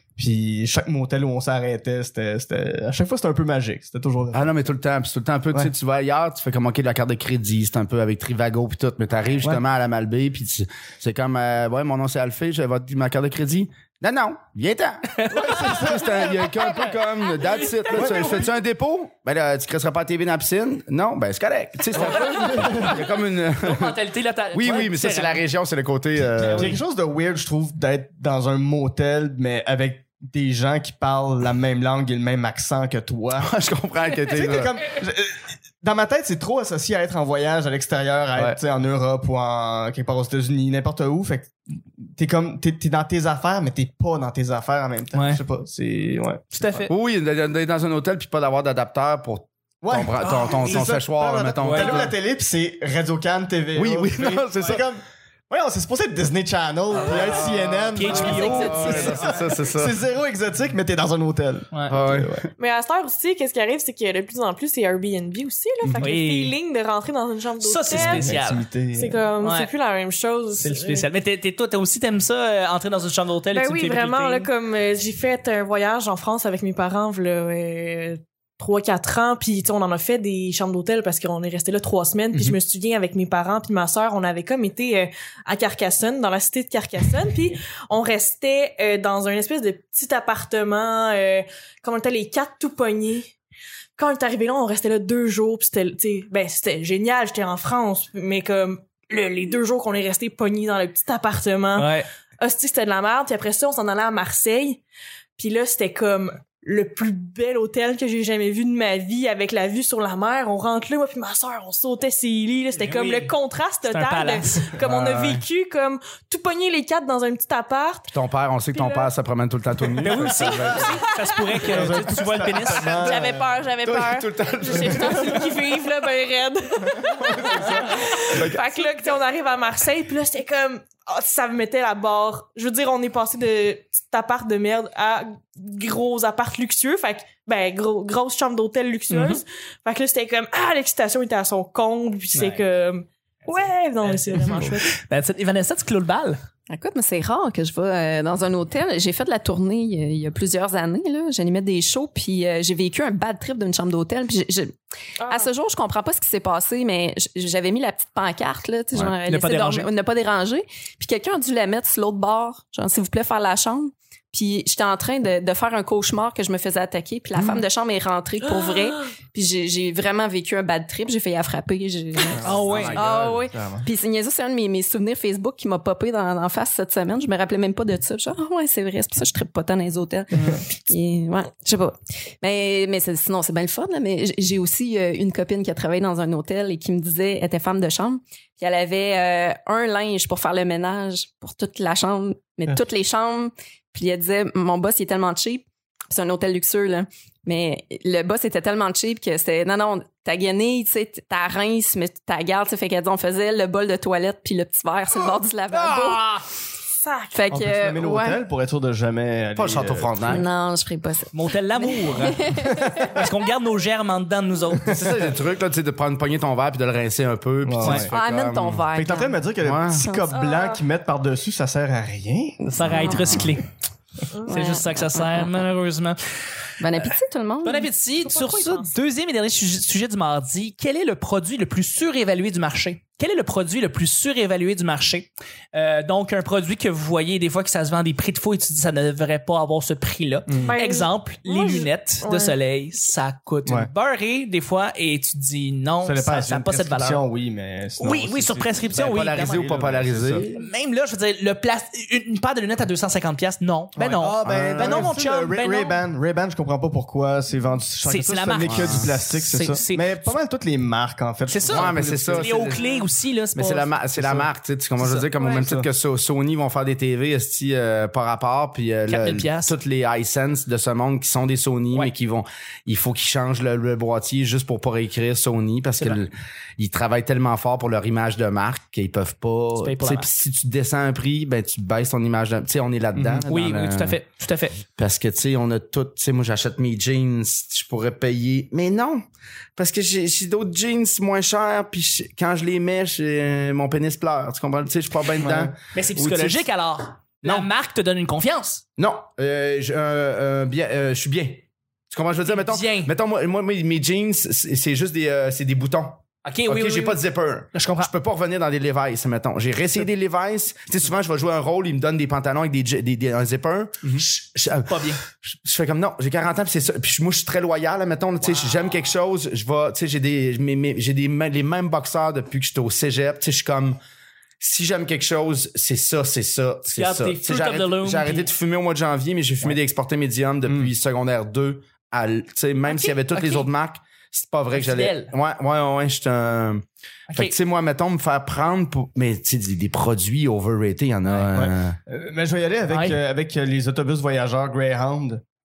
Puis chaque motel où on s'arrêtait, c'était, c'était- à chaque fois, c'était un peu magique. C'était toujours. Ah non, mais tout le temps. Puis c'est tout le temps un peu, tu sais, Ouais. tu vas ailleurs, tu fais comme, OK, de la carte de crédit, c'est un peu avec Trivago puis tout, mais t'arrives justement à la Malbaie puis tu- c'est comme, euh, ouais, mon nom c'est Alphée, j'ai votre- ma carte de crédit. Non, non, viens-t'en. C'est un- Il y a un peu comme, that's it. là, tu- Fais-tu un dépôt? Ben là, tu ne pas la TV dans la piscine? Non, ben c'est correct. Tu sais, c'est un peu- il y a comme une... mentalité là. t'as- Oui, ouais, oui, mais ça, c'est la région, c'est le côté... euh, Il y a quelque chose de weird, je trouve, d'être dans un motel, mais avec des gens qui parlent la même langue et le même accent que toi. je comprends que Tu t'es... sais, t'es comme- je- euh, dans ma tête, c'est trop associé à être en voyage à l'extérieur, à être Ouais. tu sais, en Europe ou en quelque part aux États-Unis, n'importe où. Fait que t'es comme t'es, t'es dans tes affaires, mais t'es pas dans tes affaires en même temps. Ouais. Je sais pas. C'est ouais. Tout à fait. Oui, d'être dans un hôtel puis pas d'avoir d'adaptateur pour ton, bra- ton, ton, Ah, c'est ton ça. séchoir, Parle- mettons. Ouais. T'allumes la télé puis c'est Radio Can TV. Oui, oui, non, c'est ça. comme ouais, on s'est supposé être Disney Channel puis être CNN. Puis Ouais, HBO. Ah, Ouais, c'est ça, c'est ça. Ah, C'est zéro exotique, mais t'es dans un hôtel. Ouais. Ah ouais. Mais à cette heure aussi, qu'est-ce qui arrive, c'est que de plus en plus, c'est Airbnb aussi, là. Fait que Mhm. Oui. le feeling de rentrer dans une chambre Ça, d'hôtel. c'est spécial. Intimité. C'est comme, Ouais. c'est plus la même chose. C'est le spécial. Mais t'es, t'es- toi, t'as aussi, t'aimes ça, euh, entrer dans une chambre d'hôtel et Ben tu oui, fais vraiment, là, briqueter. comme euh, j'ai fait un voyage en France avec mes parents, voilà, 3-4 ans, puis tu sais, on en a fait des chambres d'hôtel parce qu'on est resté là trois semaines, puis je Mhm. me souviens avec mes parents puis ma sœur, on avait comme été euh, à Carcassonne, dans la cité de Carcassonne, puis on restait euh, dans un espèce de petit appartement, euh, comme on était les quatre tout pognés. Quand on est arrivé là, on restait là deux jours, puis c'était, tu sais, ben c'était génial, j'étais en France, mais comme le- les deux jours qu'on est resté pognés dans le petit appartement, Ouais. hostie, Ah, c'était de la merde. Puis après ça, on s'en allait à Marseille. Puis là, c'était comme le plus bel hôtel que j'ai jamais vu de ma vie avec la vue sur la mer. On rentre là, moi puis ma soeur, on sautait ses lits. là. C'était Ben comme oui. le contraste C'est un total. de- palace. comme on a Ouais, ouais. vécu, comme tout pogné les quatre dans un petit appart. Puis ton père, on sait que ton Puis là- père, ça promène tout le temps tout nu. Ben oui, aussi. ça se pourrait que tu, tu vois le pénis. J'avais peur, j'avais peur. tout le temps. Je sais putain, c'est qui vive, là, ben raide. fait que là, tu sais, on arrive à Marseille, puis là, c'était comme... ah, ça me mettait la barre. Je veux dire, on est passé de petit appart de merde à gros appart luxueux. Fait que, ben, gros, grosse chambre d'hôtel luxueuse. Fait que là, c'était comme... Ah, l'excitation était à son comble. Puis c'est Ouais. comme... Ouais, non, mais c'est vraiment chouette. Ben, tu sais, Vanessa, tu clôt le bal. Écoute, mais c'est rare que je vais euh, dans un hôtel. J'ai fait de la tournée euh, il y a, il y a plusieurs années. Là. J'animais des shows, puis euh, j'ai vécu un bad trip d'une chambre d'hôtel. Puis j'ai- j'ai- À ce jour, je comprends pas ce qui s'est passé, mais j- j'avais mis la petite pancarte, là, tu sais, Ouais. genre, Ne laissez pas déranger. dormir- ne pas déranger. Puis quelqu'un a dû la mettre sur l'autre bord, genre, s'il vous plaît, faire la chambre. Puis j'étais en train de, de faire un cauchemar que je me faisais attaquer. Puis la femme de chambre est rentrée pour vrai. Puis j'ai, j'ai vraiment vécu un bad trip. J'ai failli la frapper. J'ai- Ah ouais. my Ah God. ouais. Puis c'est niaiseux, c'est un de mes, mes souvenirs Facebook qui m'a popé dans, en face cette semaine. Je me rappelais même pas de ça. Je suis ah ouais, c'est vrai, c'est pour ça que je trippe pas tant dans les hôtels. Puis, ouais, je sais pas. Mais, mais c'est- sinon, c'est bien le fun. là, mais j- j'ai aussi euh, une copine qui a travaillé dans un hôtel et qui me disait, elle était femme de chambre, puis elle avait euh, un linge pour faire le ménage pour toute la chambre, mais Ah. toutes les chambres. Puis elle disait, mon boss, il est tellement cheap. Puis C'est un hôtel luxueux, là. Mais le boss était tellement cheap que c'était non, non, ta guenille, tu sais, t- ta rince, mais ta garde, tu sais, fait qu'elle dit, on faisait le bol de toilette puis le petit verre sur le bord du lavabo. Ah! Sac! Fait On que. peut se nommer euh, l'hôtel pour être sûr de jamais. Aller, Pas le château euh, Frontenac. Non, je ferais pas ça. Motel l'amour. Parce qu'on garde nos germes en dedans de nous autres. C'est ça, le truc, là, tu sais, de prendre, pogner ton verre puis de le rincer un peu. Puis tu Ouais. te fais Ah, amène comme- ton verre. Fait que t'es en train de me dire que le Ouais. petit cop blanc qu'ils mettent par-dessus, ça sert à rien? Ça sert à être recyclé. C'est juste ça que ça sert, malheureusement. Bon appétit, tout le monde. Hmm. Bon appétit. Faut pas Sur trop y ce, penser. deuxième et dernier sujet, sujet du mardi, quel est le produit le plus surévalué du marché? Quel est le produit le plus surévalué du marché? Euh, donc, un produit que vous voyez des fois que ça se vend à des prix de fou et tu te dis ça ne devrait pas avoir ce prix-là. Ben, Exemple, moi, les je- lunettes de ouais. soleil, ça coûte Ouais. une beurrée des fois et tu te dis non, Ça dépend. ça c'est n'a une pas cette valeur. prescription, Oui, mais sinon, Oui, c'est- oui, sur c'est- prescription, Ben, oui. polarisé évidemment. ou pas Ouais, polarisé. c'est Même là, je veux dire, le plas- une, une paire de lunettes à 250$, piastres, non. Ben non. Ah, Ben non, mon c'est chum, le Ray- ben non. Ray-Ban, Ray-Ban, je comprends pas pourquoi c'est vendu. si cher C'est- que ça, c'est la ça n'est marque. que du plastique, C'est- c'est ça. c'est- Mais pas mal toutes les marques, en fait. C'est ça. Ouais, mais c'est ça. Les c'est- Oakley aussi, là. Mais pas- c'est la, ma- c'est la ça. marque, tu sais, tu- comment je C'est veux dire, comme au Ouais, même c'est titre que so- Sony vont faire des TV, esti, euh, par rapport, puis euh, 4000 le- piastres. toutes les iSense de ce monde qui sont des Sony, Ouais. mais qui vont, il faut qu'ils changent le, le boîtier juste pour pas réécrire Sony parce C'est que vrai. le- ils travaillent tellement fort pour leur image de marque qu'ils peuvent pas. Tu payes pour tu sais, la puis si tu descends un prix, ben tu baisses ton image. de- Tu sais, on est là-dedans. là, Mhm. Oui, dans oui, le- tout à fait. Tout à fait. parce que, tu sais, on a tout. Tu sais, moi, j'achète mes jeans, je pourrais payer. Mais non! Parce que j'ai j'ai d'autres jeans moins chers, puis euh, je- quand je les mets, j'ai- mon pénis pleure. Tu comprends? Tu sais, je suis pas bien dedans. Mais c'est Ou tu- psychologique alors. La Non. marque te donne une confiance. Non, euh, je, euh, euh, bien, euh, je suis bien. Tu comprends, je veux dire, mettons, Bien. mettons moi, moi, mes mes jeans, c'est c'est juste des, euh, c'est des boutons. OK, Ok, oui, oui. j'ai oui, pas oui. de zipper. Je comprends. Je peux pas revenir dans des Levi's, mettons. J'ai réessayé des Levi's. Tu sais, souvent, je vais jouer un rôle, ils me donnent des pantalons avec des, je- des, des- un zipper. je, Mm-hmm. je- euh, Pas bien. je- je fais comme non, j'ai 40 ans, puis c'est ça. Puis je- moi, je suis très loyal, là, mettons. là, Tu sais, j'aime quelque chose, je vais, tu sais, j'ai des, mes- mes- j'ai des, mêmes- les mêmes boxeurs depuis que j'étais au cégep. Tu sais, je suis comme, si j'aime quelque chose, c'est ça, c'est ça, c'est Garde ça. tes Tu sais, fruit J'ai of the arrêté- loom, j'ai arrêté puis- Mm-hmm. de fumer au mois de janvier, mais j'ai fumé des exportés médiums depuis secondaire 2. À, l- tu sais, même Ok, s'il y avait toutes les ok. autres marques, c'est pas vrai que j'allais. Fidèle. Ouais, ouais, ouais, ouais, j'étais un. OK. Fait que, tu sais, moi, mettons, me faire prendre pour. Mais, tu sais, des, des produits overrated, il y en a. Ouais. euh, Euh, mais je vais y aller avec, Ouais. euh, avec euh, les autobus voyageurs Greyhound.